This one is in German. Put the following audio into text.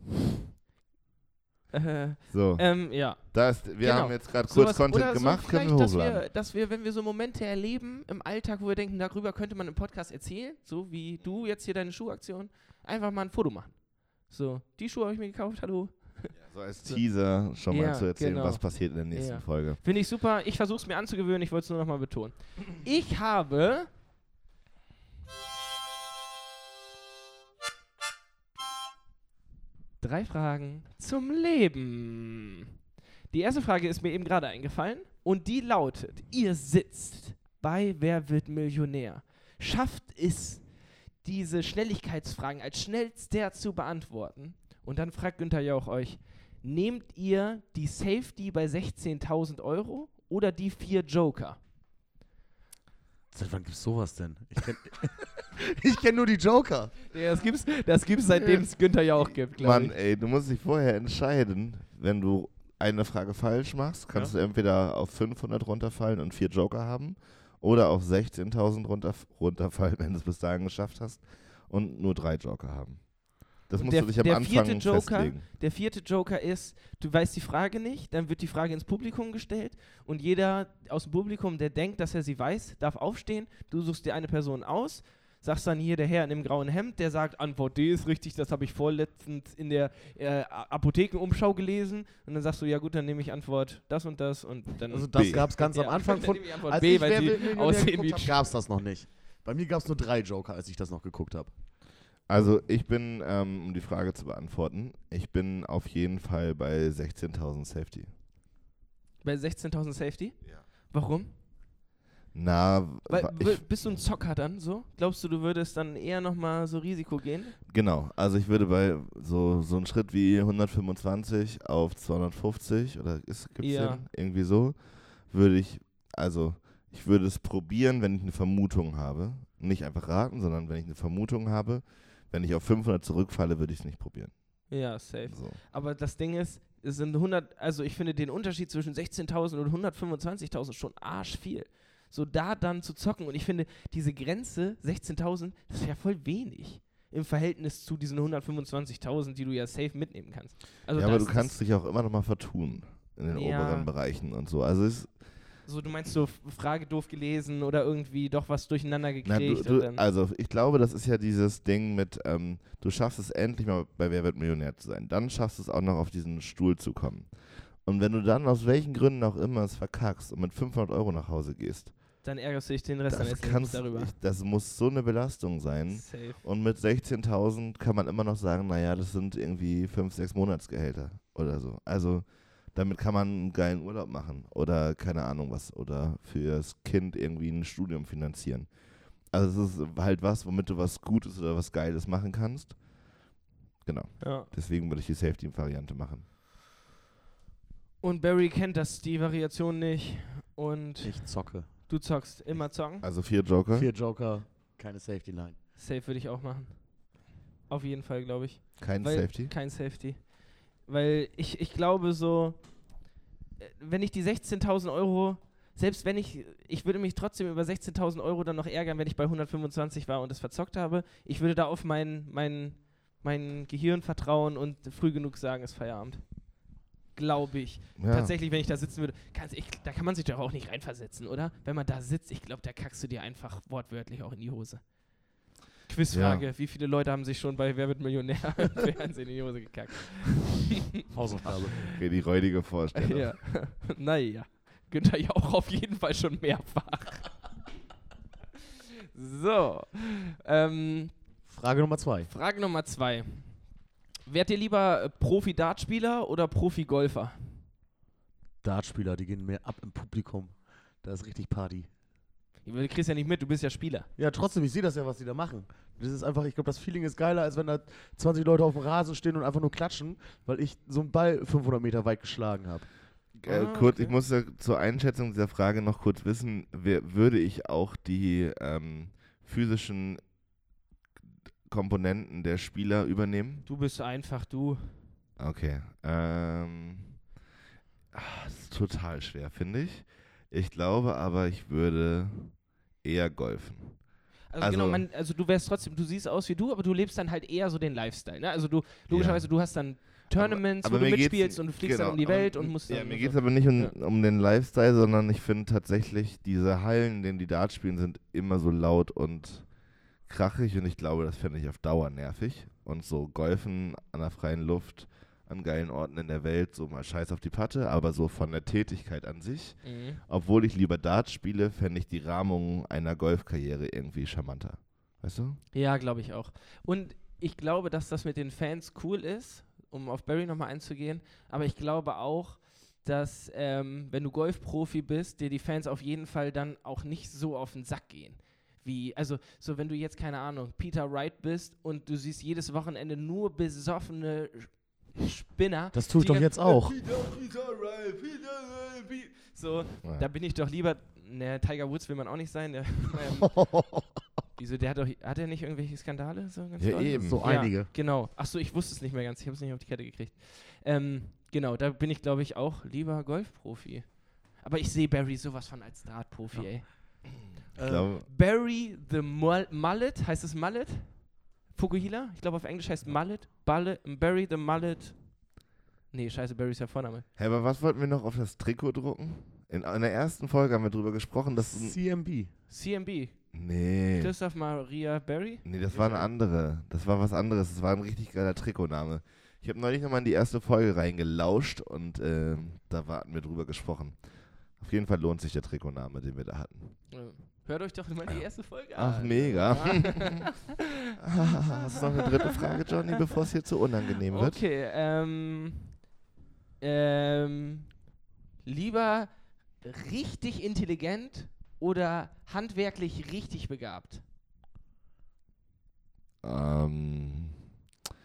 äh, So, ähm, ja. da ist, wir genau. haben jetzt gerade kurz Sowas- Content gemacht, so können wir vielleicht, dass hochladen. wir, dass wir, wenn wir so Momente erleben im Alltag, wo wir denken, darüber könnte man im Podcast erzählen, so wie du jetzt hier deine Schuhaktion, einfach mal ein Foto machen. So, die Schuhe habe ich mir gekauft, hallo. So als. Teaser schon mal Ja, zu erzählen, genau. was passiert in der nächsten Ja. Folge. Finde ich super. Ich versuche es mir anzugewöhnen, ich wollte es nur noch mal betonen. Ich habe drei Fragen zum Leben. Die erste Frage ist mir eben gerade eingefallen und die lautet: Ihr sitzt bei Wer wird Millionär? Schafft es, diese Schnelligkeitsfragen als schnellster zu beantworten? Und dann fragt Günther Jauch euch: Nehmt ihr die Safety bei 16.000 Euro oder die vier Joker? Seit wann gibt's sowas denn? Ich kenne ich kenn nur die Joker. Ja, das gibt's, das gibt's seitdem es Günther ja auch gibt, glaube Mann, ey, du musst dich vorher entscheiden, wenn du eine Frage falsch machst, kannst du entweder auf 500 runterfallen und vier Joker haben oder auf 16.000 runter, runterfallen, wenn du es bis dahin geschafft hast und nur drei Joker haben. Das musst der- du dich am der Anfang vierte Joker- festlegen. Der vierte Joker ist, du weißt die Frage nicht, dann wird die Frage ins Publikum gestellt und jeder aus dem Publikum, der denkt, dass er sie weiß, darf aufstehen. Du suchst dir eine Person aus, sagst dann hier der Herr in dem grauen Hemd, der sagt, Antwort D ist richtig, das habe ich vorletztens in der äh, Apothekenumschau gelesen. Und dann sagst du, ja gut, dann nehme ich Antwort das und das und dann. Also das B. gab's ganz am Anfang von. Antwort Als B, ich weil sie aussehen wie hab, gab's das noch nicht. Bei mir gab's nur drei Joker, als ich das noch geguckt habe. Also ich bin, ähm, um die Frage zu beantworten, ich bin auf jeden Fall bei 16.000 Safety. bei 16.000 Safety. Ja. Warum? Na, Weil, bist du ein Zocker dann so? Glaubst du, du würdest dann eher nochmal so Risiko gehen? genau, also ich würde bei so, so einen Schritt wie 125 auf 250 oder ist, gibt's Ja. den? Irgendwie so, würde ich, also ich würde es probieren, wenn ich eine Vermutung habe. Nicht einfach raten, sondern wenn ich eine Vermutung habe. Wenn ich auf 500 zurückfalle, würde ich es nicht probieren. Ja, safe. So. Aber das Ding ist, es sind 100, also ich finde den Unterschied zwischen 16.000 und 125.000 schon arsch viel. So da dann zu zocken und ich finde diese Grenze 16.000, das ist ja voll wenig im Verhältnis zu diesen 125.000, die du ja safe mitnehmen kannst. Also ja, aber du kannst dich auch immer noch mal vertun in den Ja. oberen Bereichen und so. Also es, so du meinst so Frage doof gelesen oder irgendwie doch was durcheinander Na, gekriegt du, und du, dann, also ich glaube, das ist ja dieses Ding mit, ähm, du schaffst es endlich mal bei Wer wird Millionär zu sein. Dann schaffst du es auch noch auf diesen Stuhl zu kommen. Und wenn du dann aus welchen Gründen auch immer es verkackst und mit 500 Euro nach Hause gehst, dann ärgerst du dich den Rest deines Lebens darüber. ich, das muss so eine Belastung sein. Safe. Und mit 16.000 kann man immer noch sagen, naja, das sind irgendwie 5, 6 Monatsgehälter oder so. Also damit kann man einen geilen Urlaub machen oder keine Ahnung was oder für das Kind irgendwie ein Studium finanzieren. Also es ist halt was, womit du was Gutes oder was Geiles machen kannst. Genau. Ja. Deswegen würde ich die Safety-Variante machen. Und Barry kennt das, die Variation nicht. Und Ich zocke. du zockst immer zocken. Also vier Joker. Vier Joker, keine Safety Line. Safe würde ich auch machen. Auf jeden Fall, glaube ich. Kein Weil- Safety. Kein Safety. Weil ich, ich glaube so, äh, wenn ich die 16.000 Euro, selbst wenn ich, ich würde mich trotzdem über 16.000 Euro dann noch ärgern, wenn ich bei 125 war und es verzockt habe. Ich würde da auf mein, mein, mein Gehirn vertrauen und früh genug sagen, ist Feierabend. Glaube ich. Ja. Tatsächlich, wenn ich da sitzen würde, ich, da kann man sich doch auch nicht reinversetzen, oder? Wenn man da sitzt, ich glaube, da kackst du dir einfach wortwörtlich auch in die Hose. Quizfrage, wie viele Leute haben sich schon bei Wer wird Millionär im Fernsehen in die Hose gekackt? Hausaufgabe. Okay, die räudige Vorstellung. ja. naja. Günther ja auch auf jeden Fall schon mehrfach. so. Ähm, Frage Nummer zwei. Frage Nummer zwei. Wärt ihr lieber äh, Profi-Dartspieler oder Profi-Golfer? Dartspieler, die gehen mehr ab im Publikum. Da ist richtig Party. Du kriegst ja nicht mit, du bist ja Spieler. Ja, trotzdem, ich sehe das ja, was die da machen. Das ist einfach, ich glaube, das Feeling ist geiler, als wenn da 20 Leute auf dem Rasen stehen und einfach nur klatschen, weil ich so einen Ball 500 Meter weit geschlagen habe. Äh, Ah, kurz, okay. ich muss ja zur Einschätzung dieser Frage noch kurz wissen, wer, würde ich auch die ähm, physischen Komponenten der Spieler übernehmen? Du bist einfach du. Okay. Ähm, ah, das ist total schwer, finde ich. Ich glaube aber, ich würde eher golfen. Also, Also- genau, man, also du wärst trotzdem, du siehst aus wie du, aber du lebst dann halt eher so den Lifestyle. Ne? Also du, logischerweise, du hast dann Tournaments, aber wo du mitspielst und du fliegst genau, dann um die aber Welt und musst Ja, mir geht es aber nicht um, Ja. um den Lifestyle, sondern ich finde tatsächlich, diese Hallen, in denen die Dart spielen, sind immer so laut und krachig und ich glaube, das fände ich auf Dauer nervig. Und so Golfen an der freien Luft, an geilen Orten in der Welt, so mal scheiß auf die Patte, aber so von der Tätigkeit an sich, Mhm. obwohl ich lieber Dart spiele, fände ich die Rahmung einer Golfkarriere irgendwie charmanter. Weißt du? Ja, glaube ich auch. Und ich glaube, dass das mit den Fans cool ist, um auf Barry nochmal einzugehen. Aber ich glaube auch, dass ähm, wenn du Golfprofi bist, dir die Fans auf jeden Fall dann auch nicht so auf den Sack gehen. Wie, also, so wenn du jetzt, keine Ahnung, Peter Wright bist und du siehst jedes Wochenende nur besoffene Spinner. Das tue ich doch jetzt auch. So, Ja. da bin ich doch lieber. Ne, Tiger Woods will man auch nicht sein. Der, ähm, wieso, der hat doch. Hat er nicht irgendwelche Skandale? So ganz Ja, doll? eben. so Ja, einige. Genau. Achso, ich wusste es nicht mehr ganz. Ich habe es nicht auf die Kette gekriegt. Ähm, genau, da bin ich, glaube ich, auch lieber Golfprofi. Aber ich sehe Barry sowas von als Dartprofi, Ja. ey. Ich glaube, Barry the Mul Mullet, heißt es Mullet? Fukuhila? Ich glaube auf Englisch heißt Mullet. Balle, Barry the Mullet. Nee, scheiße, Barry ist ja Vorname. Hä, aber was wollten wir noch auf das Trikot drucken? In, in der ersten Folge haben wir drüber gesprochen, dass. CMB. CMB. Nee. Christoph Maria Barry. Nee, das war eine andere. Das war was anderes. Das war ein richtig geiler Trikotname. Ich habe neulich nochmal in die erste Folge reingelauscht und ähm, da hatten wir drüber gesprochen. Auf jeden Fall lohnt sich der Trikotname, den wir da hatten. Äh, Hört euch doch mal die erste Folge Ach, an. mega. Ja. Hast du noch eine dritte Frage, Johnny, bevor es hier zu unangenehm wird? Okay, ähm, ähm, lieber richtig intelligent oder handwerklich richtig begabt? Ähm,